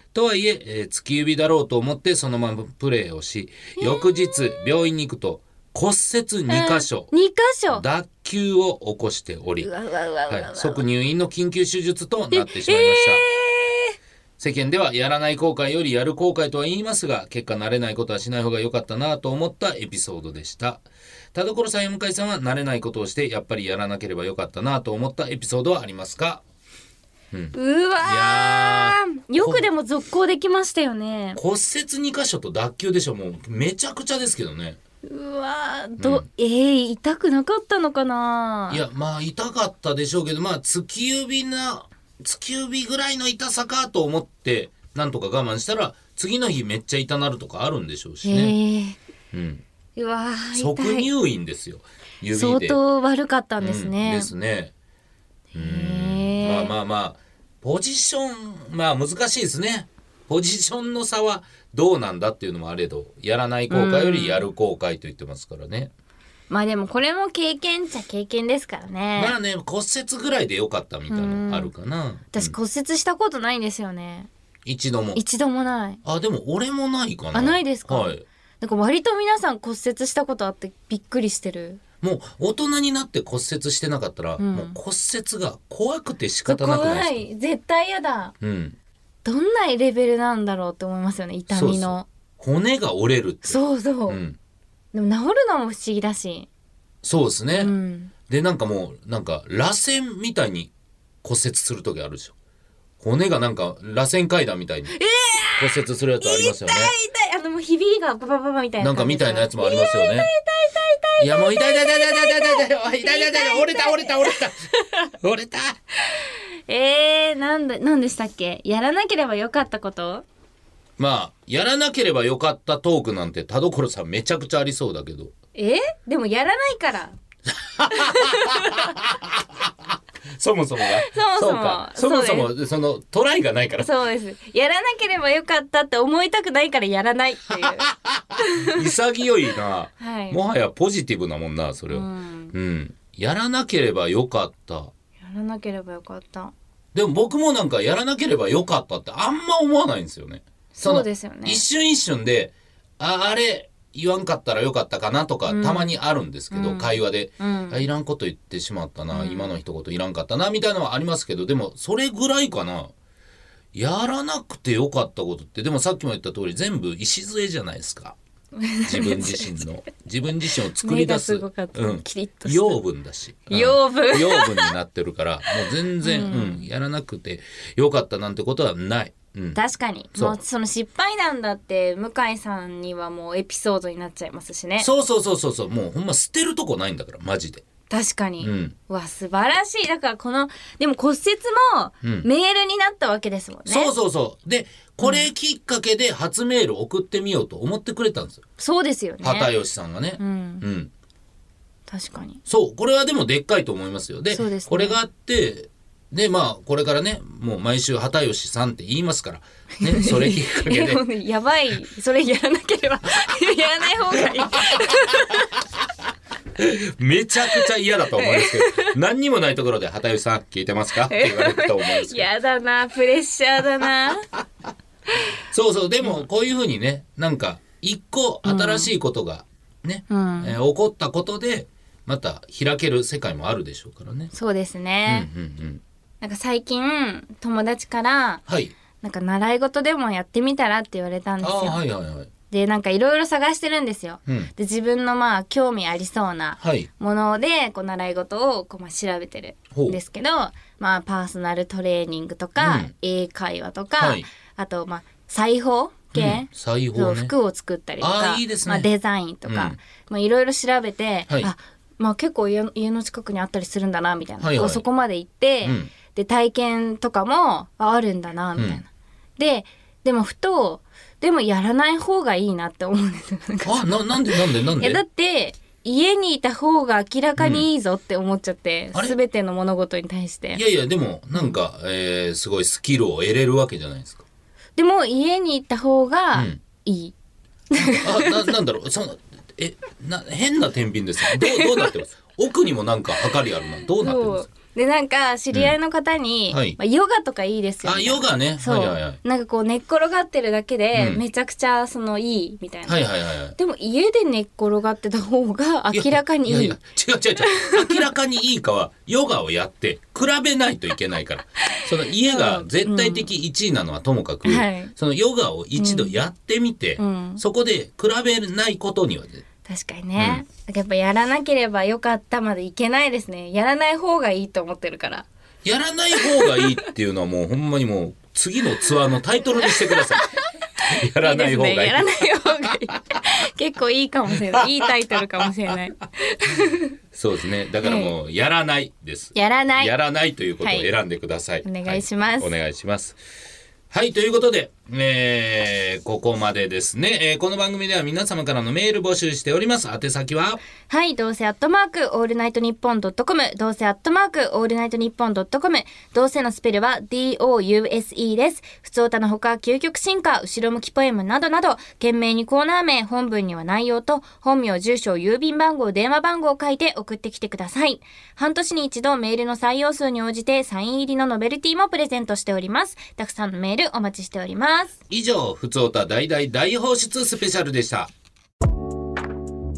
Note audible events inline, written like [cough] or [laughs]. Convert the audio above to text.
とはいええー突き指だろうと思ってそのままプレーをし翌日病院に行くと骨折2箇所、二箇所脱臼を起こしておりう、わうわうわうわはい、即入院の緊急手術となってしまいました、世間ではやらない後悔よりやる後悔とは言いますが結果慣れないことはしない方が良かったなと思ったエピソードでした田所さんや向井さんは慣れないことをしてやっぱりやらなければ良かったなと思ったエピソードはありますかうわいやーよくでも続行できましたよね骨折2箇所と脱臼でしょもうめちゃくちゃですけどねうわーど、えー、痛くなかったのかないやまあ痛かったでしょうけどまあ突き指な突き指ぐらいの痛さかと思ってなんとか我慢したら次の日めっちゃ痛なるとかあるんでしょうしね、えうん、ー、うわー即痛い入院ですよ指で相当悪かったんですうんね。ですね。へまあーまあまあ、ポジション、まあ難しいですね。ポジションの差はどうなんだっていうのもあれど、やらない後悔よりやる後悔と言ってますからね。まあでもこれも経験っちゃ経験ですからね。まあね、骨折ぐらいでよかったみたいなのあるかな。私骨折したことないんですよね。一度も。一度もない。あ、でも俺もないかな。あないですかはい。なんか割と皆さん骨折したことあってびっくりしてる。もう大人になって骨折してなかったら、もう骨折が怖くて仕方なくないです怖かい。絶対嫌だ。うん。どんなレベルなんだろうって思いますよね。痛みの。そうそう骨が折れるって。そうそううん。でも治るのも不思議だし。そうですね。うん。でなんかもうなんか螺旋みたいに骨折する時あるでしょ骨がなんか螺旋階段みたいに骨折するやつありますよね、痛いあのもうひびがババババみたいななんか感じでみすよたいなやつもありますよねいやもう痛い痛い痛い痛い痛い痛い痛い痛い痛い痛い折れた折れた折れ [laughs] た折れたえー、なんだ、なんでしたっけやらなければよかったことまあやらなければよかったトークなんて田所さんめちゃくちゃありそうだけどえでもやらないから。そもそもがそもそもうかそもそもそのトライがないからそうです。やらなければよかったって思いたくないからやらない [laughs] っていう。潔いな、はいもはやポジティブなもんなそれは、うんうん、やらなければよかったやらなければよかった。でも僕もなんかやらなければよかったってあんま思わないんですよねのそうですよね一瞬一瞬でああれ言わんかったらよかったかなとか、たまにあるんですけど、会話で、あいらんこと言ってしまったな、今の一言いらんかったなみたいなのはありますけどでもそれぐらいかなやらなくてよかったことってでもさっきも言った通り全部礎じゃないですか自分 [laughs] 自身の自分自身を作り出す目がすごかったうんキリッとした養分だしうん養分養分になってるからもう全然、うんやらなくてよかったなんてことはない、うん、確かにそうもうその失敗談だって向井さんにはもうエピソードになっちゃいますしねそうそうそうそうそうもうほんま捨てるとこないんだからマジで確かに、ううんわ素晴らしいだからこのでも骨折もうんメールになったわけですもんね、そそうそうそうでこれきっかけで初メール送ってみようと思ってくれたんですようですよね畑吉さんがね、うんうん、確かにそう、これはでもでっかいと思いますよ。で、そうですねこれがあって、で、まあ、これからね、もう毎週、畑吉さんって言いますから、ね、それきっかけで。え [laughs] やばいそれやらなければ [laughs] やらない方がいいめちゃくちゃ嫌だと思うんですけど、何にもないところで、畑吉さん聞いてますかって言われると思うんですけど。やだなプレッシャーだ [laughs] なそうそう、でも、こういうふうにね、なんか、一個新しいことがね、んえー起こったことで、また開ける世界もあるでしょうからね。そうですうんね、うんうん。なんか最近友達からはい。なんか習い事でもやってみたらって言われたんあですあ、よはいはいはい。でなんかいろいろ探してるんですよ、うんで自分のまあ興味ありそうなはい。ものでこう習い事をこうまあ調べてるほうんですけど、まあ、パーソナルトレーニングとか、うん英会話とか、はいあとまあ裁縫系、うん裁縫ねそう服を作ったりとあかーいいですねまあ、デザインとうかんまあいろいろ調べて、はいあまあ、結構家の家の近くにあったりするんだなみたいな、はいはいこうそこまで行って、うんで体験とかもああるんだなみたいな。うんででもふとでもやらない方がいいなって思うんですよ。なんかあ、な、なんでなんでなんいやだっでて家にいた方が明らかにいいぞって思っちゃって、うんあれ全ての物事に対していやいや、でも、なんか、えーすごいスキルを得れるわけじゃないですか。でも家にいた方がうんいい、あ、な、なんだろう、その、え、な、変な天秤ですね。どう、どうなっ [laughs] てます奥にもなんか、測りあるな。どうなってそまうすでなんか知り合いの方に、うんはいまあ、ヨガとかいいですよあ、ヨガね。そう、はいはいはい。なんかこう寝っ転がってるだけでうんめちゃくちゃそのいいみたいな、はいはいはいはい。でも家で寝っ転がってた方が明らかにいいややや違う違う違う。明らかにいいかは、ヨガをやって、比べないといけないから。その家が絶対的1位なのはともかく、うんはいそのヨガを一度やってみて、うんそこで比べないことには、確かにね、だからやっぱやらなければよかったまでいけないですねやらない方がいいと思ってるからやらない方がいいっていうのはもうほんまにもう次のツアーのタイトルにしてくださ [laughs] い。やらない方がいい。ですねやらない方がいい。 [laughs] 結構いいかもしれない。いいタイトルかもしれない。そうですね。だからもうやらないです。やらないやらないということを選んでください。はいお願いしますはお願いします。はい、ということで、えー、ここまでですね、えーこの番組では皆様からのメール募集しております。宛先ははい、どうせアットマークオールナイトニッポンドットコム、どうせアットマークオールナイトニッポンドットコム、どうせのスペルは D-O-U-S-E です。普通歌のほか、究極進化、後ろ向きポエムなどなど、懸命にコーナー名、本文には内容と、本名、住所、郵便番号、電話番号を書いて送ってきてください。半年に一度メールの採用数に応じて、サイン入りのノベルティもプレゼントしております。たくさんのメールお待ちしております。以上、ふつおた大大大放出スペシャルでした。